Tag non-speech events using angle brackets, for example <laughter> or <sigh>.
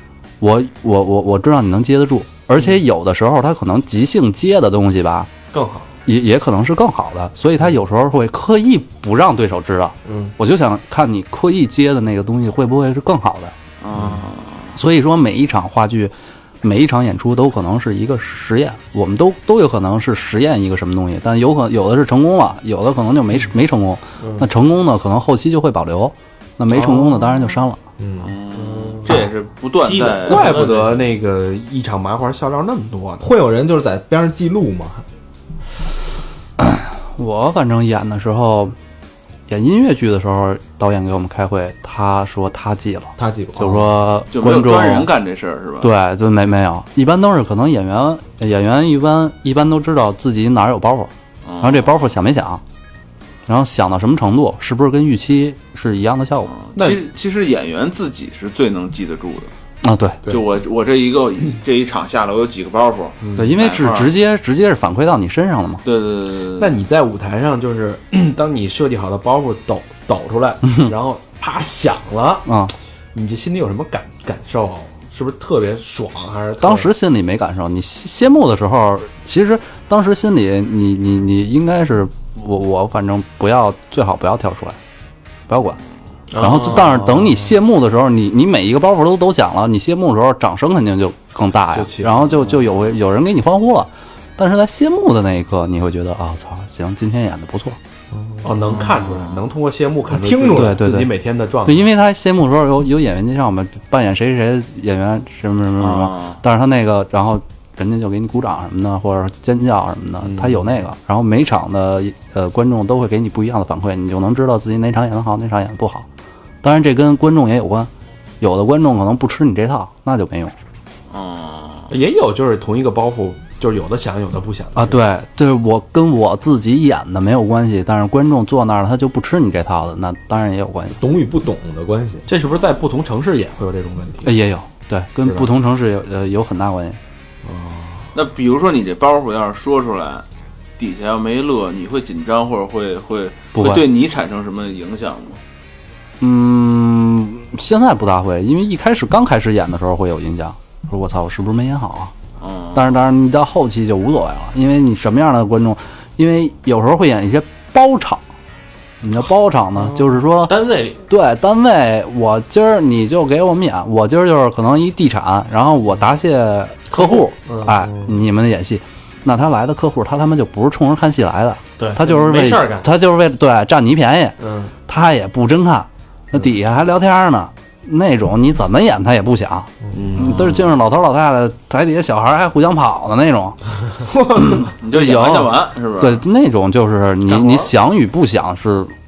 我我我我知道你能接得住，而嗯且有的时候他可能即兴接的东西吧，更好。也也可能是更好的，所以他有时候会刻意不让对手知道。嗯，我就想看你刻意接的那个东西会不会是更好的。啊，所以说，每一场话剧，每一场演出都可能是一个实验，我们都都有可能是实验一个什么东西，但有可有的是成功了，有的可能就没没成功。那成功的可能后期就会保留，那没成功的当然就删了。嗯，这也是不断基在本怪不得那个一场麻花笑料那么多呢。呃会有人就是在边上记录吗？我反正演的时候，演音乐剧的时候，导演给我们开会，他说他记了，他记录，哦就是说哦就没有观众专人干这事儿是吧？，对，就没没有，一般都是可能演员演员一般一般都知道自己哪儿有包袱，嗯然后这包袱响没响，然后响到什么程度，是不是跟预期是一样的效果其实其实演员自己是最能记得住的。啊？对对就我我这一个这一场下来，我有几个包袱。对，因为是哪块儿直接直接是反馈到你身上了嘛。对对对对对。那你在舞台上，就是 <clears throat> 当你设计好的包袱抖抖出来，然后啪响了，嗯啊、你这心里有什么感感受啊？是不是特别爽？啊还是特别当时心里没感受，你谢谢幕的时候，其实当时心里你你你应该是我我反正不要最好不要跳出来，不要管。哦然后就，但是等你谢幕的时候，你你每一个包袱都都响了，你谢幕的时候掌声肯定就更大呀就，起来然后就就有有人给你欢呼了。但是在谢幕的那一刻，你会觉得啊，操，行，今天演的不错。哦，能看出来，能通过谢幕看出听自己出来对对自己对每天的状态对，。因为他谢幕的时候有有演员介绍嘛，扮演谁谁谁演员什么什么什哦么，啊，但是他那个然后人家就给你鼓掌什么的，或者尖叫什么的，他有那个。然后每场的呃观众都会给你不一样的反馈，你就能知道自己哪场演得好，哪场演得不好。当然这跟观众也有关，有的观众可能不吃你这套，那就没用。啊，也有就是同一个包袱，就是有的响，有的不响啊，，对，就是我跟我自己演的没有关系，但是观众坐那儿了，他就不吃你这套的，那当然也有关系，懂与不懂的关系。这是不是在不同城市也会有这种问题？呃也有，对，跟是吧不同城市有呃有很大关系。那比如说你这包袱要是说出来，底下要没乐，你会紧张或者会会不会对你产生什么影响吗？嗯，现在不大会，因为一开始刚开始演的时候会有影响，说我操，我是不是没演好啊？嗯，但是当然，你到后期就无所谓了，因为你什么样的观众，因为有时候会演一些包场，你的包场哦呢，就是说单位里对单位，我今儿你就给我们演，我今儿就是可能一地产，然后我答谢客户，嗯哎，你们演戏，那他来的客户，他他妈就不是冲着看戏来的，对他就是为没事儿干，他就是为了对占你便宜，嗯，他也不真看，那底下还聊天呢，那种你怎么演他也不想，嗯，都是净是老头老太太，台底下小孩还互相跑的那种，嗯你就演完有就完，是不是？对，，那种就是你干活你想与不想是